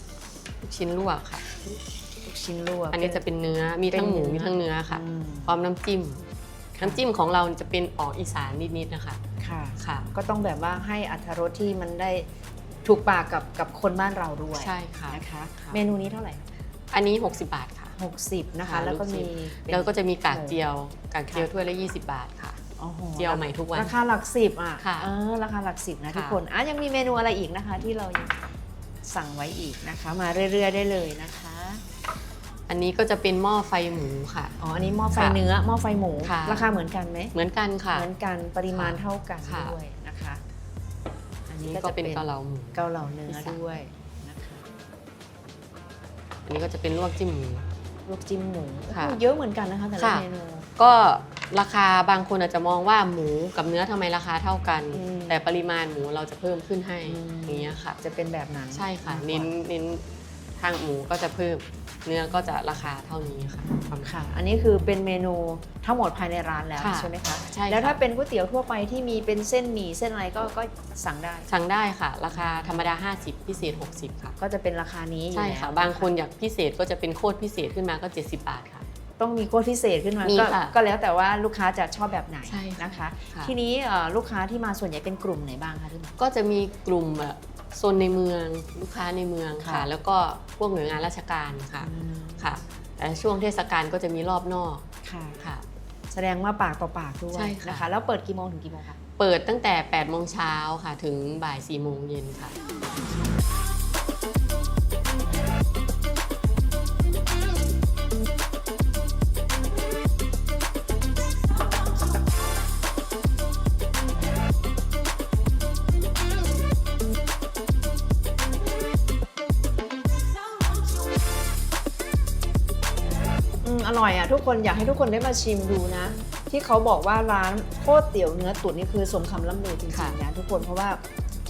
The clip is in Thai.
ลูกชิ้นลวกค่ะลูกชิ้นลวก อันนี้จะเป็นเนื้อ มีทั้งหมูมีทั้งเนื้อค่ะ อืมพร้อมน้ำจิ้ม น้ำจิ้มของเราจะเป็นออกอีสานนิดๆนะคะ ค่ะ ค่ะ ก็ต้องแบบว่าให้อัตรสที่มันได้ถูกปากกับกับคนบ้านเราด้วยใช่ค่ะ นะคะ ค่ะ เมนูนี้เท่าไหร่ อันนี้ 60 บาทค่ะ 60 นะคะค่ะแล้วก็ลูกชิ้มีนเป็นแล้วก็จะมีกากเจียวกากเจียวค่ะถ้วยละ 20 บาทค่ะ โอ้โหเจียวใหม่ทุกวัน ราคาหลักสิบอะค่ะเออราคาหลักสิบนะค่ะ ทุกคนอะยังมีเมนูอะไรอีกนะคะ ที่เรายังสั่งไว้อีกนะคะ มาเรื่อยๆได้เลยนะคะ อันนี้ก็จะเป็นหม้อไฟหมูค่ะ อ๋อ อันนี้หม้อไฟค่ะเนื้อหม้อไฟหมู ค่ะ ราคาเหมือนกันไหม เหมือนกันค่ะ เหมือนกันปริมาณค่ะเท่ากันค่ะ ด้วยนะคะ อันนี้นี่ก็ก็จะเป็เป็นนเกาเหลาหมู เกาเหลาเนื้ออีสานด้วยนะคะ อันนี้ก็จะเป็นลวกจิ้มหมู ลวกจิ้มหมูค่ะโอ้โหเยอะเหมือนกันนะคะแต่ละค่ะ เมนู ก็ราคาบางคนอาจจะมองว่าหมูกับเนื้อทำไมราคาเท่ากัน อืม แต่ปริมาณหมูเราจะเพิ่มขึ้นให้อืมอย่างเงี้ยค่ะ จะเป็นแบบนั้นใช่ค่ะมากกว่าเน้นเน้นทางหมูก็จะเพิ่ม เนื้อก็จะราคาเท่านี้ค่ะประมาณค่ะ อันนี้คือเป็นเมนูทั้งหมดภายในร้านแล้วค่ะใช่ไหมคะใช่ค่ะ แล้วถ้าเป็นก๋วยเตี๋ยวทั่วไปที่มีเป็นเส้นหมี่เส้นอะไรก็ก็สั่งได้ สั่งได้ค่ะ ราคาธรรมดา 50 พิเศษ 60 ค่ะ ก็จะเป็นราคานี้อยู่ใช่แล้วค่ะบางคนอยากพิเศษก็จะเป็นโคตรพิเศษขึ้นมาก็ 70 บาทค่ะ ต้องมีโค้ดพิเศษขึ้นมามีก็ค่ะก็แล้วแต่ว่าลูกค้าจะชอบแบบไหนใช่ค่ะนะคะ ค่ะ ทีนี้เอ่อลูกค้าที่มาส่วนใหญ่เป็นกลุ่มไหนบ้างคะที่มา ก็จะมีกลุ่มแบบ โซนในเมืองลูกค้าในเมืองค่ะ ค่ะ แล้วก็พวกหน่วยงานราชการค่ะอืมค่ะแต่ช่วงเทศกาลก็จะมีรอบนอกค่ะ ค่ะ แสดงว่าปากต่อปากด้วยใช่ค่ะ นะคะ แล้วเปิดกี่โมงถึงกี่โมงคะ เปิดตั้งแต่8โมงเช้าค่ะ ถึงบ่าย4โมงเย็นค่ะ อืมอร่อยอะทุกคนอยากให้ทุกคนได้มาชิมดูนะ ที่เขาบอกว่าร้านโคตรเตี๋ยวเนื้อตุ๋นนี่คือสมคำล่ำลือจริงค่ะๆนะทุกคนเพราะว่า